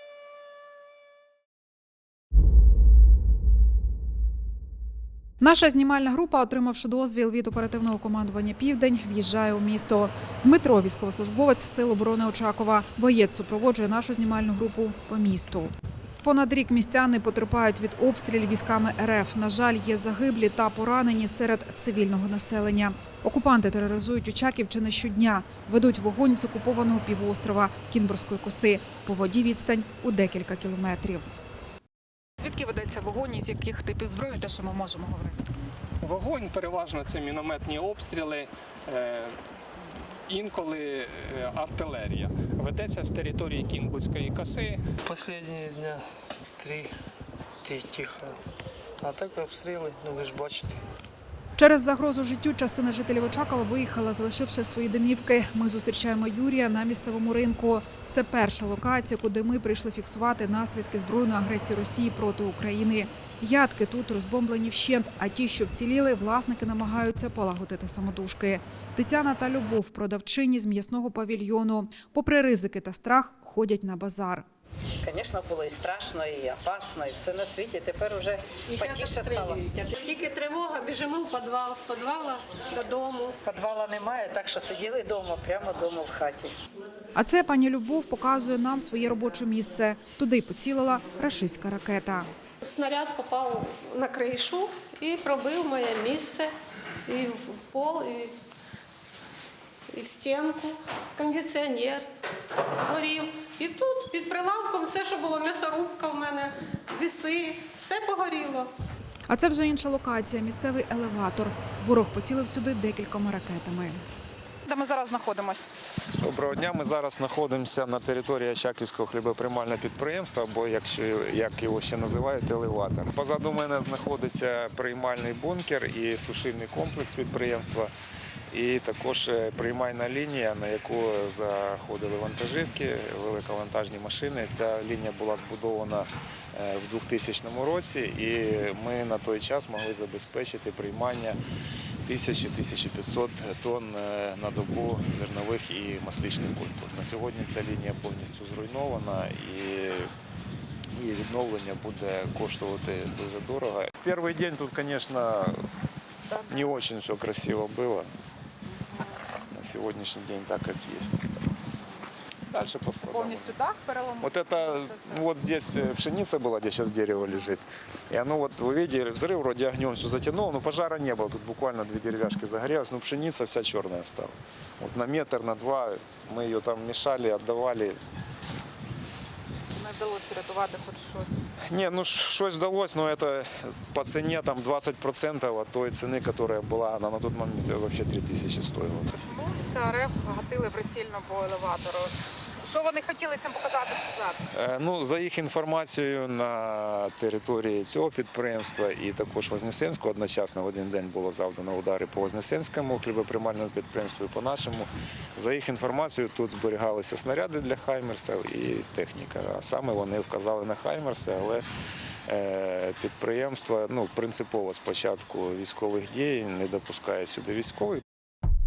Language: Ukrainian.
Наша знімальна група, отримавши дозвіл від оперативного командування Південь, в'їжджає у місто. Дмитро, військовослужбовець Сил оборони Очакова, боєць супроводжує нашу знімальну групу по місту. Понад рік містяни потерпають від обстрілів військами РФ. На жаль, є загиблі та поранені серед цивільного населення. Окупанти тероризують Очаків чи не щодня, ведуть вогонь з окупованого півострова Кінбурзької коси по воді відстань у декілька кілометрів. Звідки ведеться вогонь, з яких типів зброї, те, що ми можемо говорити? Вогонь переважно це мінометні обстріли, е, інколи е, артилерія. Ведеться з території Кінбудської коси. Останні дня три, три тихо. А так обстріли, ну ви ж бачите. Через загрозу життю частина жителів Очакова виїхала, залишивши свої домівки. Ми зустрічаємо Юрія на місцевому ринку. Це перша локація, куди ми прийшли фіксувати наслідки збройної агресії Росії проти України. Ядки тут розбомблені вщент, а ті, що вціліли, власники намагаються полагодити самотужки. Тетяна та Любов, продавчині з м'ясного павільйону, попри ризики та страх, ходять на базар. Звісно, було і страшно, і опасно, і все на світі. Тепер вже потіше стало. Тільки тривога, біжимо в підвал, з підвала додому. Підвала немає, так що сиділи вдома, прямо вдома в хаті. А це пані Любов показує нам своє робоче місце. Туди поцілила рашистська ракета. Снаряд попав на кришу і пробив моє місце і в пол, і, і в стінку. Кондиціонер згорів. І тут під прилавком все, що було м'ясорубка в мене, віси, все погоріло. А це вже інша локація місцевий елеватор. Ворог поцілив сюди декількома ракетами. Де ми зараз знаходимося? Доброго дня. Ми зараз знаходимося на території Очаківського хлібоприймального підприємства, або якщо як його ще називають, елеватор. Позаду мене знаходиться приймальний бункер і сушильний комплекс підприємства. І також е, приймальна лінія, на яку заходили вантажівки, великовантажні машини. Ця лінія була збудована е, в 2000 році, і ми на той час могли забезпечити приймання 1000-1500 тонн е, на добу зернових і масличних культур. На сьогодні ця лінія повністю зруйнована і її відновлення буде коштувати дуже дорого. В перший день тут, звісно, не дуже все красиво було. На сьогоднішній день так, як есть дальше пострадало. Полностью дах переломал? Вот это, вот здесь э, пшеница была, где сейчас дерево лежит. И оно вот, вы видели, взрыв вроде огнем все затянуло, но пожара не было. Тут буквально две деревяшки загорелось, но пшеница вся черная стала. Вот на метр, на два мы ее там мешали, отдавали. Не вдалося рятувати хоч щось. Не, ну ш- щось вдалось, но это э, по цене там 20% от той цены, которая была, она на тот момент э, вообще 3000 стоила. Чому міста РФ гатили прицільно по елеватору? Що вони хотіли цим показати? Е, Ну, за їх інформацією, на території цього підприємства і також Вознесенського одночасно в один день було завдано удари по Вознесенському хлібоприймальному підприємству і по нашому. За їх інформацією, тут зберігалися снаряди для Хаймерсів і техніка. А саме вони вказали на Хаймерси, але е, підприємство ну, принципово з початку військових дій не допускає сюди військових.